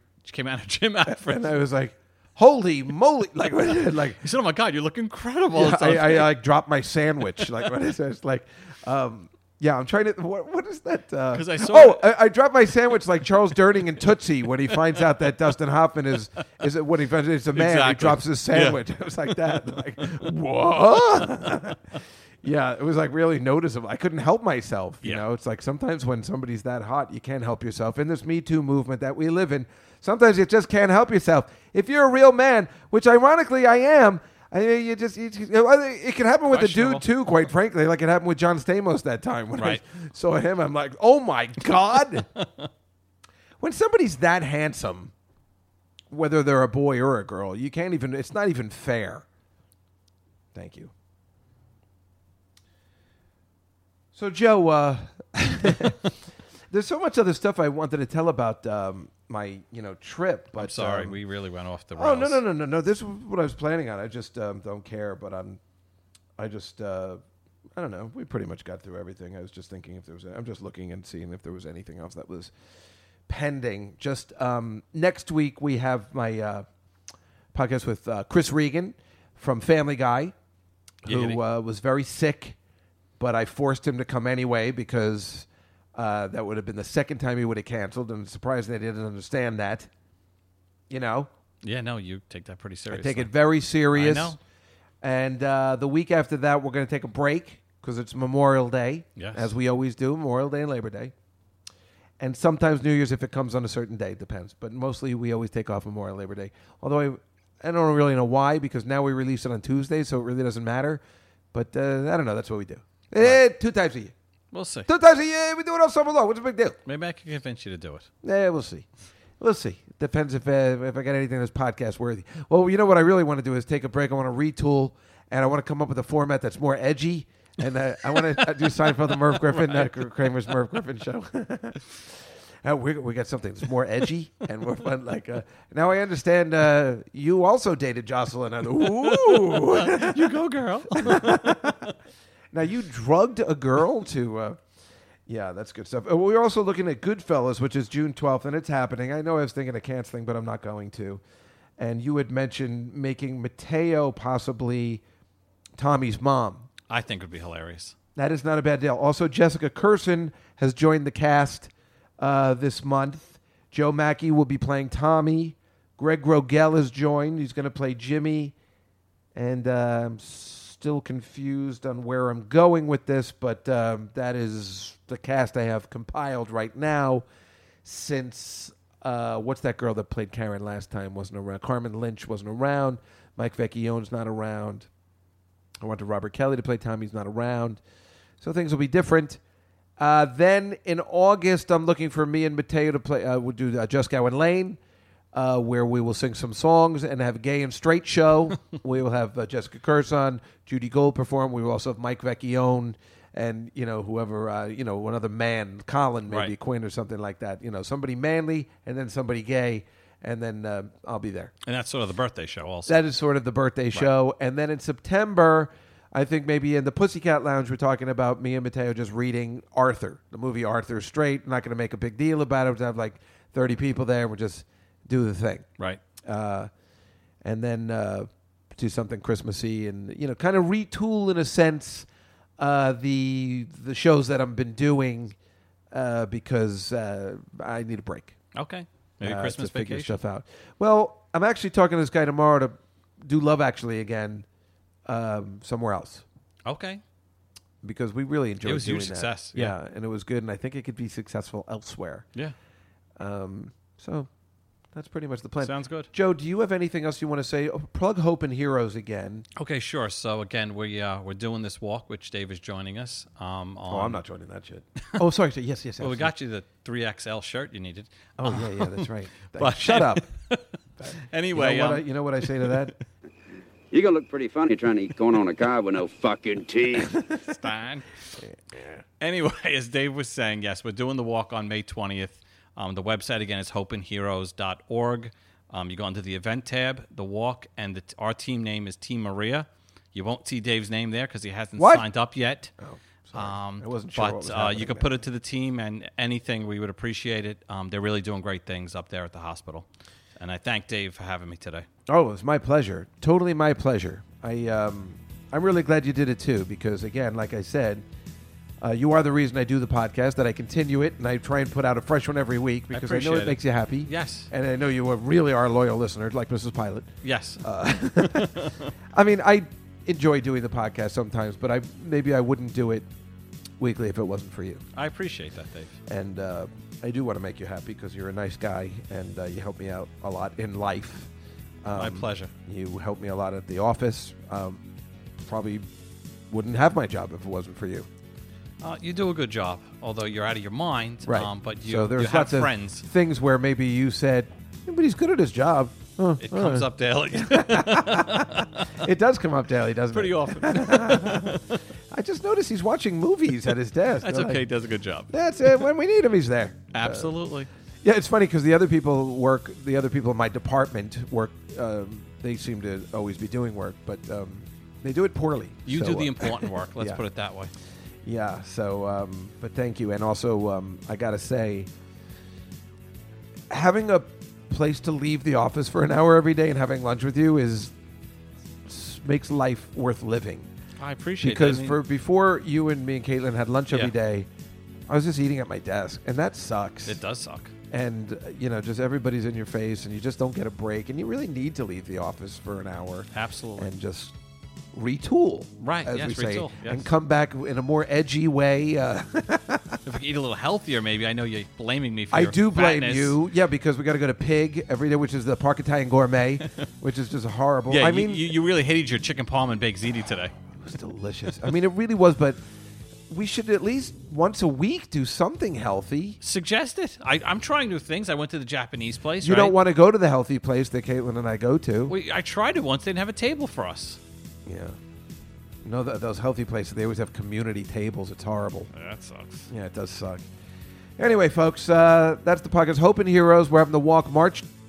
She came out of gym outfit. and I was like, holy moly! Like like He said, "Oh my God, you look incredible." Yeah, It's I, like- I, like dropped my sandwich. Like what is this? Like, um, yeah, I'm trying to. What, what is that? 'Cause Because I saw Oh, it- I, I dropped my sandwich like Charles Durning and Tootsie when he finds out that Dustin Hoffman is is it, when he finds out it's a man. He Exactly. drops his Yeah. sandwich. It was like that. Like what? yeah, it was like really noticeable. I couldn't help myself. You know, it's like sometimes when somebody's that hot, you can't help yourself. In this Me Too movement that we live in, sometimes you just can't help yourself. If you're a real man, which ironically I am, I mean, you just you, you- it can happen with a dude too. Quite frankly, like it happened with John Stamos that time when Right. I saw him. I'm like, oh my god. when somebody's that handsome, whether they're a boy or a girl. You can't even. It's not even fair. Thank you. So Joe, uh, there's so much other stuff I wanted to tell about um, my you know trip. But I'm sorry, um, we really went off the Oh rails. no no no no no! This is what I was planning on. I just um, don't care, but I'm. I just uh, I don't know. We pretty much got through everything. I was just thinking if there was. I'm just looking and seeing if there was anything else that was pending. Just um, next week we have my uh, podcast with uh, Chris Regan from Family Guy, who uh, was very sick, but I forced him to come anyway because. Uh, that would have been the second time he would have canceled, and surprised they didn't understand that. You know, Yeah, no, you take that pretty seriously. I take it very serious. I know. And uh, the week after that, we're going to take a break because it's Memorial Day, Yes. as we always do, Memorial Day and Labor Day. And sometimes New Year's if it comes on a certain day, depends. But mostly we always take off Memorial and Labor Day. Although I, I don't really know why because now we release it on Tuesday, so it really doesn't matter. But uh, I don't know. That's what we do. Eh, two times a year. We'll see. Two times a year. We do it all summer long. What's the big deal? Maybe I can convince you to do it. Yeah, Eh, we'll see. We'll see. Depends if uh, if I got anything that's podcast worthy. Well, you know what I really want to do is take a break. I want to retool, and I want to come up with a format that's more edgy. And uh, I want to do Seinfeld and Merv Griffin, Right. not Kramer's Merv Griffin show. Uh, we, we got something that's more edgy and more fun. Like uh, now, I understand uh, you also dated Jocelyn. And, ooh, You go, girl. now you drugged a girl to. Uh, yeah, that's good stuff. Uh, we're also looking at Goodfellas, which is June twelfth, and it's happening. I know I was thinking of canceling, but I'm not going to. And you had mentioned making Mateo possibly Tommy's mom. I think it would be hilarious. That is not a bad deal. Also, Jessica Curson has joined the cast uh, this month. Joe Mackey will be playing Tommy. Greg Rogel has joined. He's going to play Jimmy. And uh, I'm still confused on where I'm going with this, but um, that is the cast I have compiled right now since uh, what's that girl that played Karen last time wasn't around? Carmen Lynch wasn't around. Mike Vecchione's not around. I wanted Robert Kelly to play Tommy's not around. So things will be different. Uh, then in August, I'm looking for me and Mateo to play. Uh, we'll do uh, Just Gowan Lane, uh, where we will sing some songs and have a gay and straight show. we will have uh, Jessica Curson, Judy Gold perform. We will also have Mike Vecchione and, you know, whoever, uh, you know, another man, Colin maybe, Right. Quinn or something like that. You know, somebody manly and then somebody gay. And then uh, I'll be there. And that's sort of the birthday show also. That is sort of the birthday show. And then in September, I think maybe in the Pussycat Lounge, we're talking about me and Mateo just reading Arthur, the movie Arthur straight. Not going to make a big deal about it. We'll have like 30 people there. We'll just do the thing. Right. Uh, and then uh, do something Christmassy and, you know, kind of retool in a sense uh, the, the shows that I've been doing uh, because uh, I need a break. Okay. Maybe uh, Christmas to figure vacation. stuff out. Well, I'm actually talking to this guy tomorrow to do Love Actually again um, somewhere else Okay. because we really enjoyed It was a doing huge that. success, Yeah. and it was good, and I think it could be successful elsewhere. Yeah. Um, so that's pretty much the plan. Sounds good. Joe, do you have anything else you want to say? Oh, plug Hope and Heroes again. Okay, sure. So again, we uh, we're doing this walk, which Dave is joining us. Um, on, Oh, I'm not joining that shit. Oh, sorry, sorry. Yes, yes, Well, we yes. got you the three XL shirt you needed. Oh, yeah, yeah, that's right. but- Shut up. anyway, you know, um, what I, you know what I say to that? You gonna look pretty funny trying to going on a car with no fucking teeth. Stein. Anyway, as Dave was saying, yes, we're doing the walk on May 20th. Um, the website again is hopeandheroes.org. Um, you go into the event tab, the walk, and the, our team name is Team Maria. You won't see Dave's name there because he hasn't What? signed up yet. Oh, um, I wasn't sure But what was uh, happening you can there. put it to the team and anything. We would appreciate it. Um, they're really doing great things up there at the hospital. And I thank Dave for having me today. Oh, it's my pleasure. Totally my pleasure. I um, I'm really glad you did it too because again, like I said, uh, you are the reason I do the podcast. That I continue it and I try and put out a fresh one every week because I, know appreciate it, it. makes you happy. Yes. and I know you are really are loyal listeners, like Mrs. Pilot. Yes. Uh, I mean, I enjoy doing the podcast sometimes, but I maybe I wouldn't do it weekly if it wasn't for you. I appreciate that, Dave. And uh, I do want to make you happy because you're a nice guy and uh, you help me out a lot in life. Um, My pleasure. You help me a lot at the office. Um, probably wouldn't have my job if it wasn't for you. Uh, you do a good job, although you're out of your mind. Um, but you, so there's you have lots friends. of things where maybe you said, "Yeah, but he's good at his job. Oh, it all comes right. up daily. it does come up daily, doesn't Pretty it? often. I just noticed he's watching movies at his desk. That's They're okay. He like, does a good job. That's it. When we need him, he's there. Absolutely. Yeah, it's funny because the other people work. The other people in my department work. Um, they seem to always be doing work, but um, they do it poorly. You So, do the uh, important work. Let's yeah. put it that way. Yeah. So, um, but thank you, and also um, I gotta say, having a place to leave the office for an hour every day and having lunch with you is s- makes life worth living. I appreciate that. I because mean- for before you and me and Caitlin had lunch every Yeah. day, I was just eating at my desk, and that sucks. It does suck. And uh, you know, just everybody's in your face, and you just don't get a break, and you really need to leave the office for an hour, absolutely, and just retool, Right, As yes, we say, retool, yes. and come back in a more edgy way. Uh, If we could eat a little healthier, maybe. I know you're blaming me for I your do blame fatness. you, yeah, because we got to go to Pig every day, which is the Park Italian Gourmet, which is just horrible. Yeah, I you- mean, you, you really hated your chicken palm and baked ziti today. It was delicious. I mean, it really was, but we should at least once a week do something healthy. Suggest it. I, I'm trying new things. I went to the Japanese place. You right? don't want to go to the healthy place that Caitlin and I go to. We, I tried it once. They didn't have a table for us. Yeah. No, th- those healthy places, they always have community tables. It's horrible. That sucks. Yeah, it does suck. Anyway, folks, uh, that's the podcast. Hope and Heroes. We're having the walk March